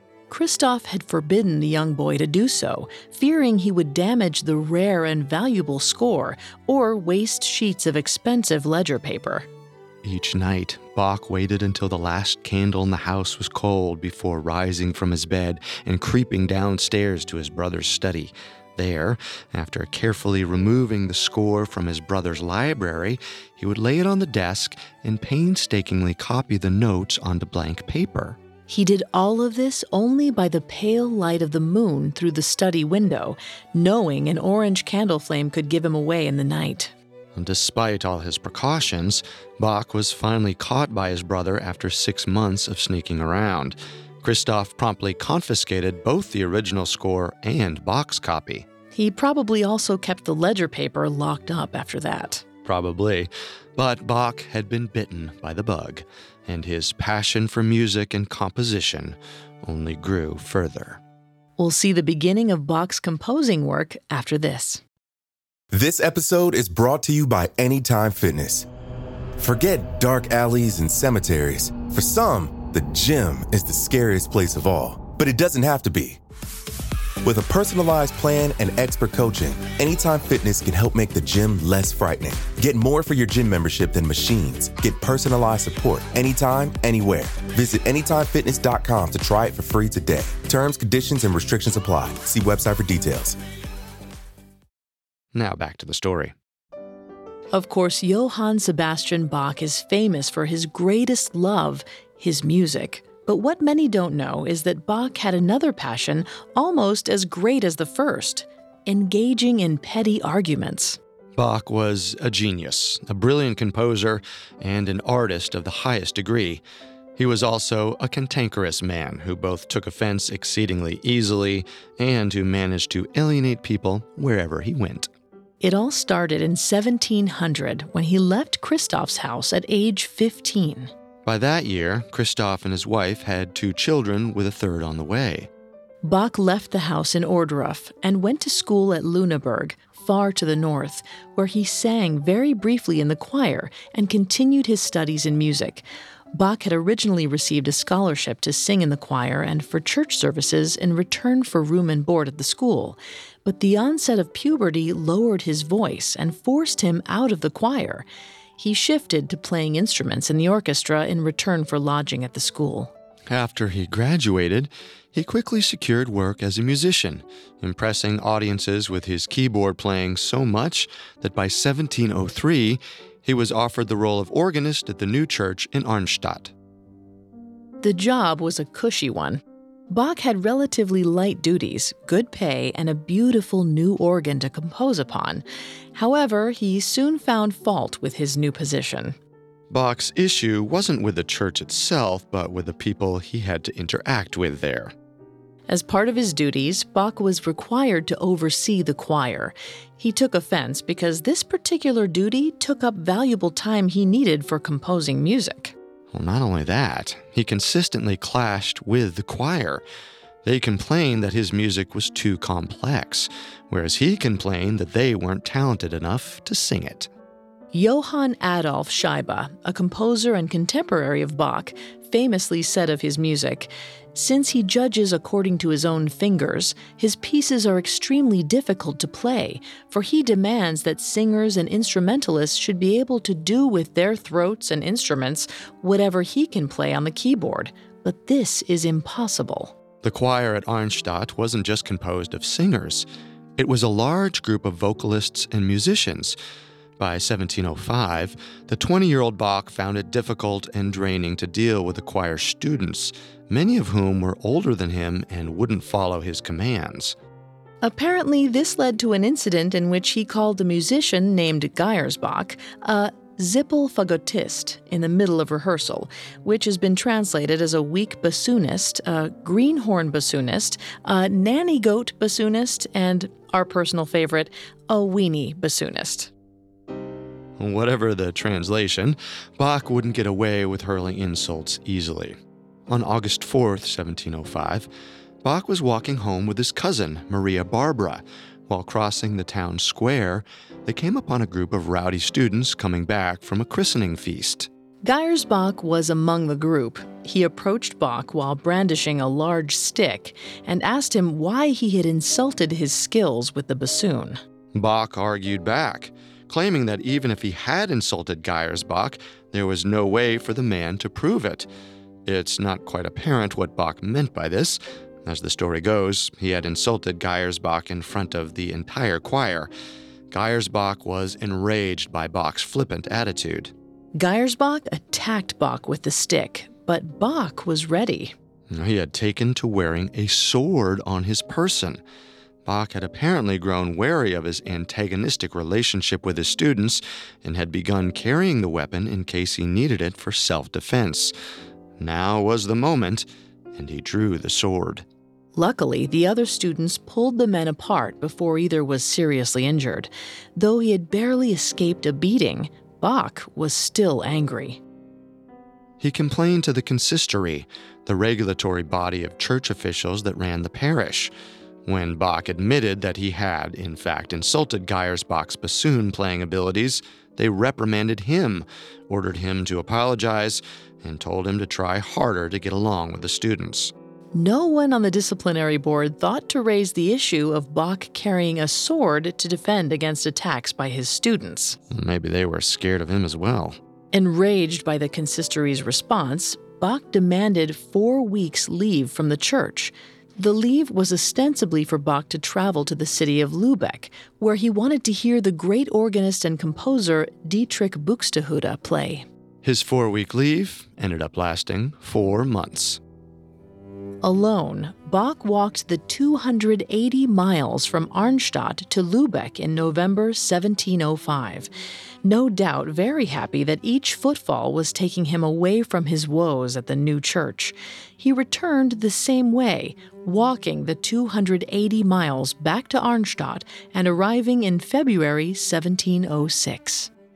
Christoph had forbidden the young boy to do so, fearing he would damage the rare and valuable score or waste sheets of expensive ledger paper. Each night, Bach waited until the last candle in the house was cold before rising from his bed and creeping downstairs to his brother's study. There, after carefully removing the score from his brother's library, he would lay it on the desk and painstakingly copy the notes onto blank paper. He did all of this only by the pale light of the moon through the study window, knowing an orange candle flame could give him away in the night. Despite all his precautions, Bach was finally caught by his brother after six months of sneaking around. Christoph promptly confiscated both the original score and Bach's copy. He probably also kept the ledger paper locked up after that. Probably. But Bach had been bitten by the bug and his passion for music and composition only grew further. We'll see the beginning of Bach's composing work after this. This episode is brought to you by Anytime Fitness. Forget dark alleys and cemeteries. For some, the gym is the scariest place of all, but it doesn't have to be. With a personalized plan and expert coaching, Anytime Fitness can help make the gym less frightening. Get more for your gym membership than machines. Get personalized support anytime, anywhere. Visit AnytimeFitness.com to try it for free today. Terms, conditions, and restrictions apply. See website for details. Now back to the story. Of course, Johann Sebastian Bach is famous for his greatest love, his music. But what many don't know is that Bach had another passion almost as great as the first engaging in petty arguments. Bach was a genius, a brilliant composer, and an artist of the highest degree. He was also a cantankerous man who both took offense exceedingly easily and who managed to alienate people wherever he went. It all started in 1700 when he left Christoph's house at age 15. By that year, Christoph and his wife had two children with a third on the way. Bach left the house in Ohrdruf and went to school at Lüneburg, far to the north, where he sang very briefly in the choir and continued his studies in music. Bach had originally received a scholarship to sing in the choir and for church services in return for room and board at the school. But the onset of puberty lowered his voice and forced him out of the choir he shifted to playing instruments in the orchestra in return for lodging at the school. After he graduated, he quickly secured work as a musician, impressing audiences with his keyboard playing so much that by 1703 he was offered the role of organist at the new church in Arnstadt. The job was a cushy one. Bach had relatively light duties, good pay, and a beautiful new organ to compose upon. However, he soon found fault with his new position. Bach's issue wasn't with the church itself, but with the people he had to interact with there. As part of his duties, Bach was required to oversee the choir. He took offense because this particular duty took up valuable time he needed for composing music. Well, not only that, he consistently clashed with the choir. They complained that his music was too complex, whereas he complained that they weren't talented enough to sing it. Johann Adolf Scheibe, a composer and contemporary of Bach, famously said of his music Since he judges according to his own fingers, his pieces are extremely difficult to play, for he demands that singers and instrumentalists should be able to do with their throats and instruments whatever he can play on the keyboard. But this is impossible. The choir at Arnstadt wasn't just composed of singers, it was a large group of vocalists and musicians by 1705, the 20 year old Bach found it difficult and draining to deal with the choir students, many of whom were older than him and wouldn't follow his commands. Apparently, this led to an incident in which he called a musician named Geyersbach a Zippelfagottist in the middle of rehearsal, which has been translated as a weak bassoonist, a greenhorn bassoonist, a nanny goat bassoonist, and our personal favorite, a weenie bassoonist. Whatever the translation, Bach wouldn't get away with hurling insults easily. On August 4th, 1705, Bach was walking home with his cousin, Maria Barbara. While crossing the town square, they came upon a group of rowdy students coming back from a christening feast. Geyersbach was among the group. He approached Bach while brandishing a large stick and asked him why he had insulted his skills with the bassoon. Bach argued back claiming that even if he had insulted Geyersbach, there was no way for the man to prove it. It's not quite apparent what Bach meant by this. As the story goes, he had insulted Geyersbach in front of the entire choir. Geyersbach was enraged by Bach's flippant attitude. Geyersbach attacked Bach with the stick, but Bach was ready. He had taken to wearing a sword on his person. Bach had apparently grown wary of his antagonistic relationship with his students and had begun carrying the weapon in case he needed it for self defense. Now was the moment, and he drew the sword. Luckily, the other students pulled the men apart before either was seriously injured. Though he had barely escaped a beating, Bach was still angry. He complained to the consistory, the regulatory body of church officials that ran the parish. When Bach admitted that he had, in fact, insulted Geyersbach's bassoon playing abilities, they reprimanded him, ordered him to apologize, and told him to try harder to get along with the students. No one on the disciplinary board thought to raise the issue of Bach carrying a sword to defend against attacks by his students. Maybe they were scared of him as well. Enraged by the consistory's response, Bach demanded four weeks' leave from the church. The leave was ostensibly for Bach to travel to the city of Lubeck, where he wanted to hear the great organist and composer Dietrich Buxtehude play. His four week leave ended up lasting four months. Alone, Bach walked the 280 miles from Arnstadt to Lubeck in November 1705 no doubt very happy that each footfall was taking him away from his woes at the new church. He returned the same way, walking the 280 miles back to Arnstadt and arriving in February 1706.